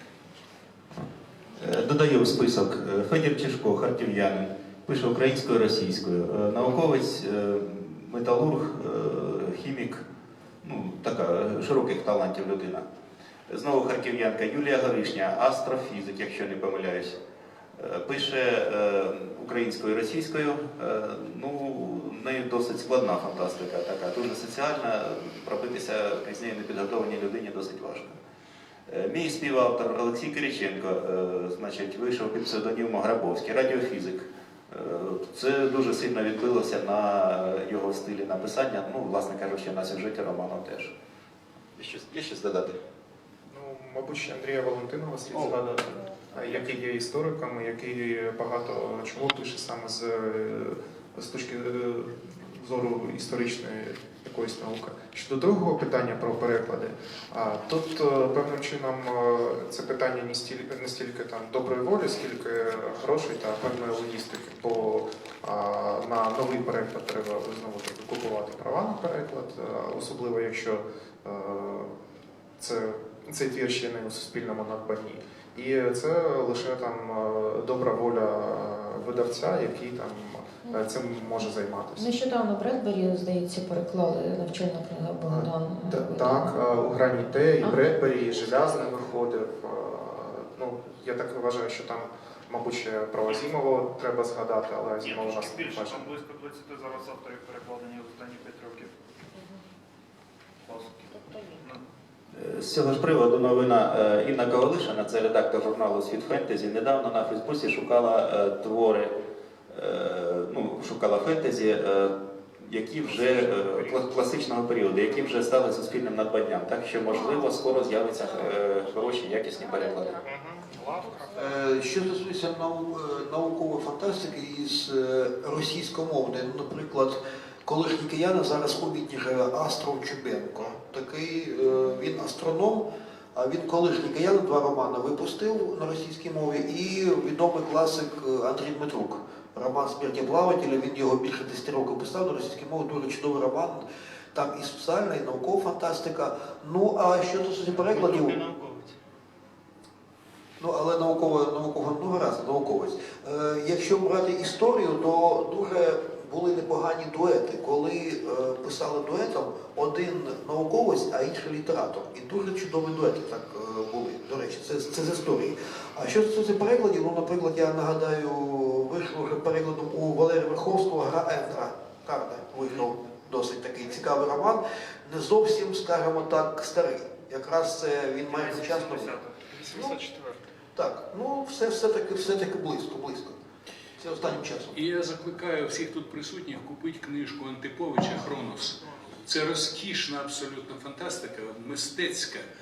Е, Додаю в список е, Федір Чешко, харків'янин, пише українською російською, науковець, металург, хімік, ну, така широких талантів людина. Знову харків'янка Юлія Горишня, астрофізик, якщо не помиляюсь. Е, Пише е, українською і російською. Е, Ну, в неї досить складна фантастика, така дуже соціальна. Пробитися пізнею непідготованій людині досить важко. Мій співавтор Олексій Кириченко, значить, вийшов під псевдонімом Грабовський, радіофізик. Це дуже сильно відбилося на його стилі написання, ну, власне кажучи, на сюжеті роману теж. Є щось, є щось додати? Мабуть, ще Андрія Валентинова слід згадати, а, який є істориком, який багато чого пише саме з, е, з точки е, зору історичної якоїсь науки. Щодо другого питання про переклади, тут е, певним чином е, це питання не стільки, не стільки там доброї волі, скільки грошей та певної логістики. Бо на новий переклад треба знову таки купувати права на переклад, е, особливо якщо е, це цей твір ще не у суспільному надбанні. І це лише там е, добра воля е, видавця, який там е, цим може займатися. Нещодавно Бредбері, здається, переклали навчальна книга Богдан. Так, е, у Граніте, і Бредбері, і Желязний виходив. е, Ну, я так вважаю, що там, мабуть, ще про Азімова треба згадати, але Азімов у нас не більше, там близько 20 зараз авторів перекладені останні 5 років. Класики. З цього ж приводу новина е, Інна Ковалишина, це редактор журналу Світ Фентезі, недавно на Фейсбуці шукала е, твори, е, ну, шукала фентезі, які вже класичного періоду, які вже стали суспільним надбанням. Так що, можливо, скоро з'являться хороші, якісні переклади. Що стосується наукової фантастики із російськомовної, наприклад, колишній киянин зараз у Відні живе Астров Чубенко. Такий е, він астроном, а він колишній киянин, два романи випустив на російській мові, і відомий класик е, Андрій Дмитрук. Роман Смерті плавателя, він його більше 10 років писав на російській мові, дуже чудовий роман. Там і соціальна, і наукова фантастика. Ну а що стосується перекладів. Ну, але науково, науково, ну гаразд, науковець. Е, якщо брати історію, то дуже були непогані дуети, коли е, писали дуетом один науковець, а інший літератор. І дуже чудові дуети так е, були, до речі, це, це з історії. А що стосується перекладів, ну, наприклад, я нагадаю, вийшло вже перекладом у Валерія Верховського гра Ендра. Карта вийшов досить такий цікавий роман. Не зовсім, скажімо так, старий. Якраз це він майже вчасно. 84. Так, ну все, все-таки, все-таки близько, близько. Це останнім часом. І я закликаю всіх тут присутніх купити книжку Антиповича Хронос. Це розкішна абсолютно фантастика, мистецька,